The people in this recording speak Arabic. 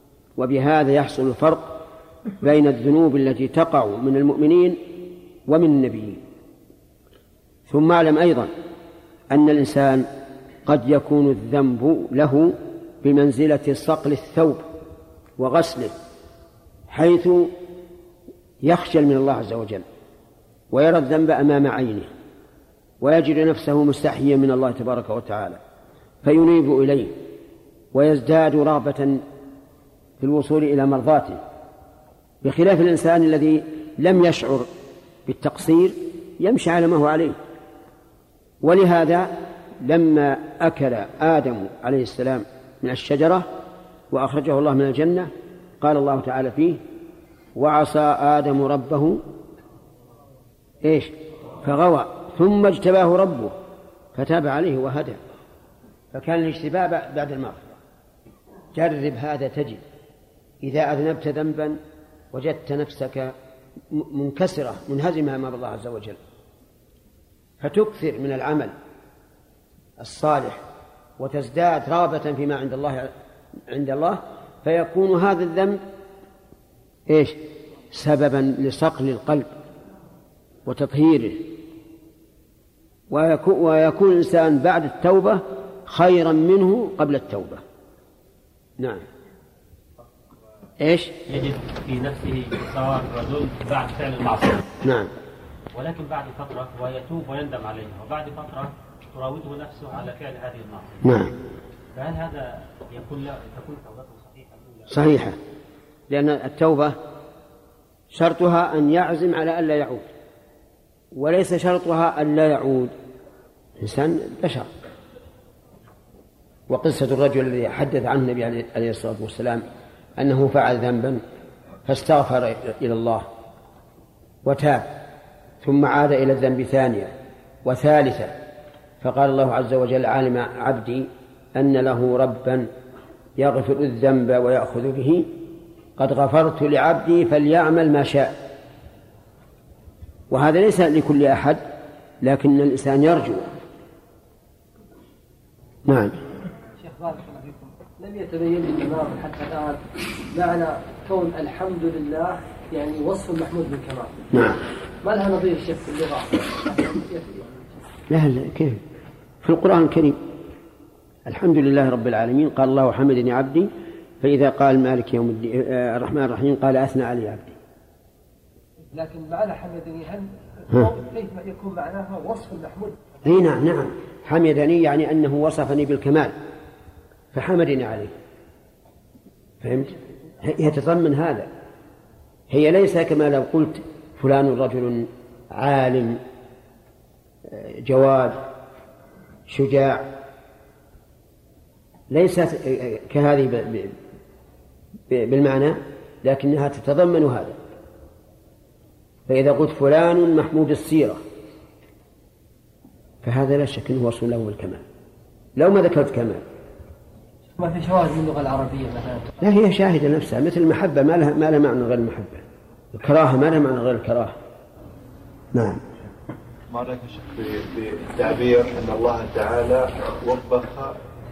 وبهذا يحصل الفرق بين الذنوب التي تقع من المؤمنين ومن النبيين. ثم اعلم أيضا أن الإنسان قد يكون الذنب له بمنزلة صقل الثوب وغسله حيث يخجل من الله عز وجل ويرى الذنب أمام عينه ويجد نفسه مستحيا من الله تبارك وتعالى فينيب إليه ويزداد رغبة في الوصول إلى مرضاته بخلاف الإنسان الذي لم يشعر بالتقصير يمشي على ما هو عليه. ولهذا لما أكل آدم عليه السلام من الشجرة وأخرجه الله من الجنة قال الله تعالى فيه وعصى آدم ربه إيش؟ فغوى ثم اجتباه ربه فتاب عليه وهدى. فكان الاجتباء بعد المغفرة. جرب هذا تجد. إذا أذنبت ذنبا وجدت نفسك منكسرة منهزمة أمام الله عز وجل. فتكثر من العمل الصالح وتزداد رغبة فيما عند الله عند الله فيكون هذا الذنب إيش؟ سببا لصقل القلب وتطهيره. ويكون الإنسان بعد التوبة خيرا منه قبل التوبة. نعم. إيش؟ يجد في نفسه ثواب الرجل بعد فعل المعصية. نعم. ولكن بعد فترة هو يتوب ويندم عليها وبعد فترة تراوده نفسه على فعل هذه المعصية. نعم. فهل هذا يكون له تكون توبته صحيحة؟ لأن التوبة شرطها أن يعزم على ألا يعود. وليس شرطها أن لا يعود. إنسان بشر. وقصة الرجل الذي حدث عنه النبي عليه الصلاة والسلام أنه فعل ذنبا فاستغفر إلى الله وتاب ثم عاد إلى الذنب ثانية وثالثة فقال الله عز وجل عالم عبدي أن له ربا يغفر الذنب ويأخذ به. قد غفرت لعبدي فليعمل ما شاء. وهذا ليس لكل أحد لكن الإنسان يرجو. نعم. شيخ بارك الله فيكم. لم يتبين للإمام حتى الآن معنى كون الحمد لله يعني وصف محمود بالكمال نعم. ما لها نظير شيخ في اللغة؟ لا لا كيف؟ في القرآن الكريم. الحمد لله رب العالمين. قال الله حمدني عبدي. فإذا قال مالك يوم الدين آه، الرحمن الرحيم قال أثنى علي عبدي. لكن معنى حمدني هل كيف يكون معناها وصف المحمود أي نعم نعم. حمدني يعني أنه وصفني بالكمال. فحمدني عليه. فهمت؟ هي تتضمن هذا. هي ليس كما لو قلت فلان رجل عالم جواد شجاع. ليست كهذه بالمعنى لكنها تتضمن هذا. فإذا قلت فلان محمود السيرة فهذا لا شك أنه وصف له بالكمال لو ما ذكرت كمال. ما في شواهد من اللغة العربية مثلا؟ لا هي شاهدة نفسها مثل المحبة ما لها ما لها معنى غير المحبة. الكراهة ما لها معنى غير الكراهة. نعم. ما رأيك بتعبير أن الله تعالى وبخ